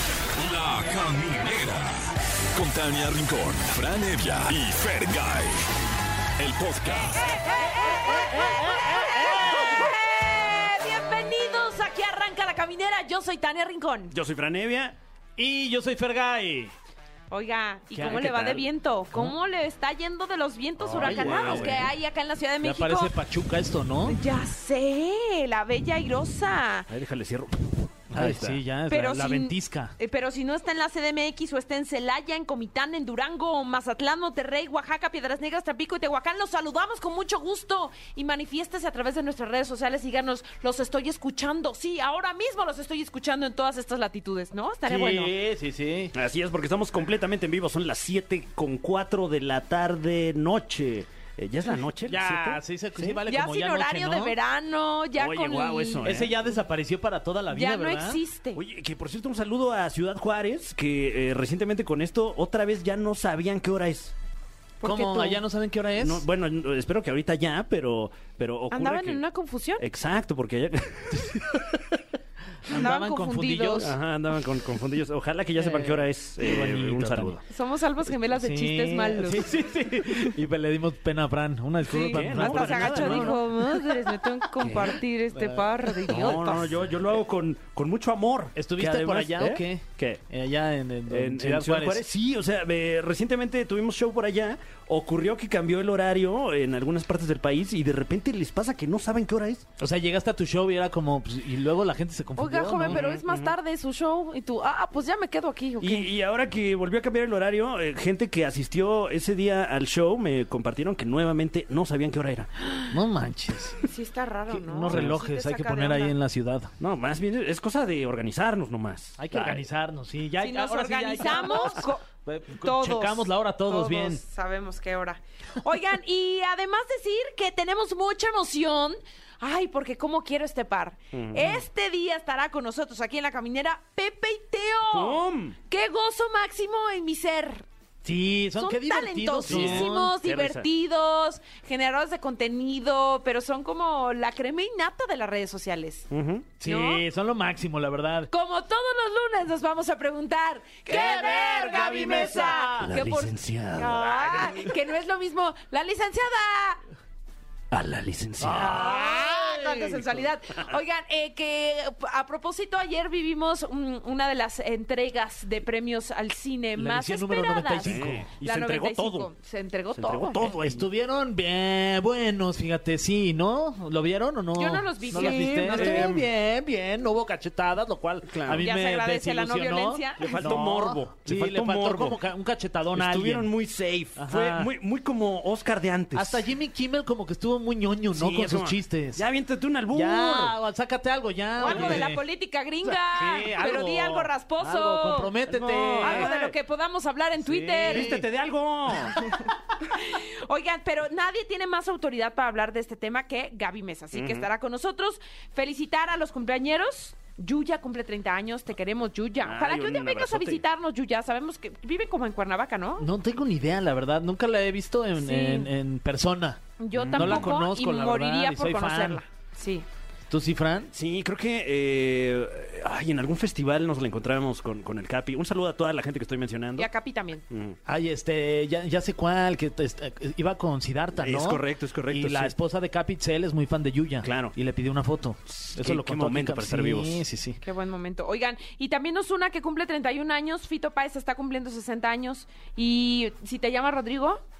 La caminera. Con Tania Rincón, Fran Evia y Fer El podcast. ¡Eh! Bienvenidos, aquí arranca la caminera. Yo soy Tania Rincón. Yo soy Franevia y yo soy Fergay. Oiga, ¿y ¿Qué- cómo qué le va de tal? viento? ¿Cómo, le está yendo de los vientos Ay, huracanados guau, que eh. hay acá en la Ciudad de Ya México? parece Pachuca esto, ¿no? Ya sé, la bella irosa. Ahí déjale cierro. Ay, Ahí está. sí, ya es Pero la, la si- ventisca. Eh, pero si no está en la CDMX o está en Celaya, en Comitán, en Durango, Mazatlán, Monterrey, Oaxaca, Piedras Negras, Tampico y Tehuacán, los saludamos con mucho gusto y manifiéstese a través de nuestras redes sociales. Síganos, los estoy escuchando. Sí, ahora mismo los estoy escuchando en todas estas latitudes, ¿no? Estaría sí, Ah, bueno. sí, sí. Así es, porque estamos completamente en vivo. Son las 7 con 4 de la tarde, noche. Eh, ¿Ya es la noche? las Ya, siete? sí, se- sí vale ya como sin ya noche, horario ¿no? de verano, ya Oye, con guau, eso, ¿eh? Ese ya desapareció para toda la vida, ya no ¿verdad? existe. Oye, que por cierto, un saludo a Ciudad Juárez, que eh, recientemente con esto otra vez ya no sabían qué hora es. porque tú- ¿Cómo? ¿Ya no saben qué hora es? No, bueno, no, espero que ahorita ya, pero, pero ocurre Andaban que- en una confusión. Exacto, porque ayer- andaban Andaban confundidos. Ah. confundidos. Ajá, andaban con, confundidos. Ojalá que ya sepan qué hora es. Qué eh, bonito un saludo. también. Somos almas gemelas de chistes malos. Sí, sí, sí. Y pues le dimos pena a Fran. Una disculpa. ¿Qué? Fran, No, Hasta por se nada, agachó y no, dijo, madres, me tengo que compartir este par de idiotas. No, no, yo, yo lo hago con, con mucho amor. ¿Estuviste Que por además- allá ¿Eh? o qué? ¿Qué? Eh, Allá en, en- en En, en Ciudad Juárez. Sí, o sea, eh, recientemente tuvimos show por allá. Ocurrió que cambió el horario en algunas partes del país y de repente les pasa que no saben qué hora es. O sea, llegaste a tu show y era como... pues, y luego la gente se confundió, Oiga, joven, ¿no? pero es más tarde su show. Y tú, ah, pues ya me quedo aquí. ok. Y, y ahora que volvió a cambiar el horario, eh, gente que asistió ese día al show me compartieron que nuevamente no sabían qué hora era. No manches. Sí está raro, ¿no? Unos Sí te relojes hay que saca de poner onda. ahí en la ciudad. No, más bien es cosa de organizarnos nomás. Hay que organizarnos, sí. Ya, Si nos ahora sí ya hay que- organizamos, co- todos. Checamos la hora todos, bien. Sabemos qué hora. Oigan, y además decir que tenemos mucha emoción. Ay, porque cómo quiero este par. Este día estará con nosotros aquí en la caminera Pepe y Teo. ¡Pum! ¡Qué gozo máximo en mi ser! Sí, son, Son qué divertidos son. talentosísimos, Qué risa. divertidos, generadores de contenido, pero son como la crema innata de las redes sociales. Ujú. Sí, ¿no? son lo máximo, la verdad. Como todos los lunes nos vamos a preguntar ¿Qué ver, Gaby Mesa? La que por- licenciada. Ay, que no es lo mismo la licenciada A la licenciada. Ah, tanta sensualidad. Oigan, eh, que a propósito, ayer vivimos un- una de las entregas de premios al cine La más edición número esperadas. 95. Sí, y se entregó todo. Se entregó Se todo. entregó todo. esto. Estuvieron bien buenos, fíjate, sí, ¿no? ¿Lo vieron o no? Yo no los vi. ¿No Sí, los viste? Em, no Estuvo los vi. bien, bien. No hubo cachetadas, lo cual Claro. a mí Ya se me agradece la no desilusionó. violencia. Le faltó morbo, le Sí, le faltó faltó, morbo. como ca- un cachetadón a Estuvieron alguien. muy safe. Ajá. Fue muy, muy como Oscar de antes. Hasta Jimmy Kimmel como que estuvo muy ñoño, ¿no? Sí, Con es sus como, chistes. Ya viéntate un albur. Ya, sácate algo ya. O algo de oye. la política gringa. Sí, pero di algo rasposo. algo, comprométete. Algo, Algo de lo que podamos hablar en Twitter. Vístete de algo. Oigan, pero nadie tiene más autoridad para hablar de este tema que Gaby Mesa, así que estará con nosotros. Felicitar a los cumpleañeros. Yuya cumple 30 años, te queremos, Yuya. Ay, Ojalá que un día un vengas a abrazote. visitarnos, Yuya. Sabemos que viven como en Cuernavaca, ¿no? No tengo ni idea, la verdad. Nunca la he visto en, Sí. en- en persona. Mm. Yo No tampoco la conozco, y la moriría verdad, y por soy fan. conocerla. Sí. ¿Tú sí, Fran? Sí, creo que eh, ay, en algún festival nos la encontramos con, con el Capi. Un saludo a toda la gente que estoy mencionando. Y a Capi también. Mm. Ay, este, ya, ya sé cuál, que este, iba con Siddhartha, ¿no? Es correcto, es correcto, Y la sí. esposa de Capitzel es muy fan de Yuya. Claro. Y le pidió una foto. Eso qué- lo qué contó aquí momento Cap- para estar sí, vivos. Sí, sí, sí. Qué buen momento. Oigan, y también nos una que cumple 31 años, Fito Páez está cumpliendo 60 años. Y si te llama Rodrigo,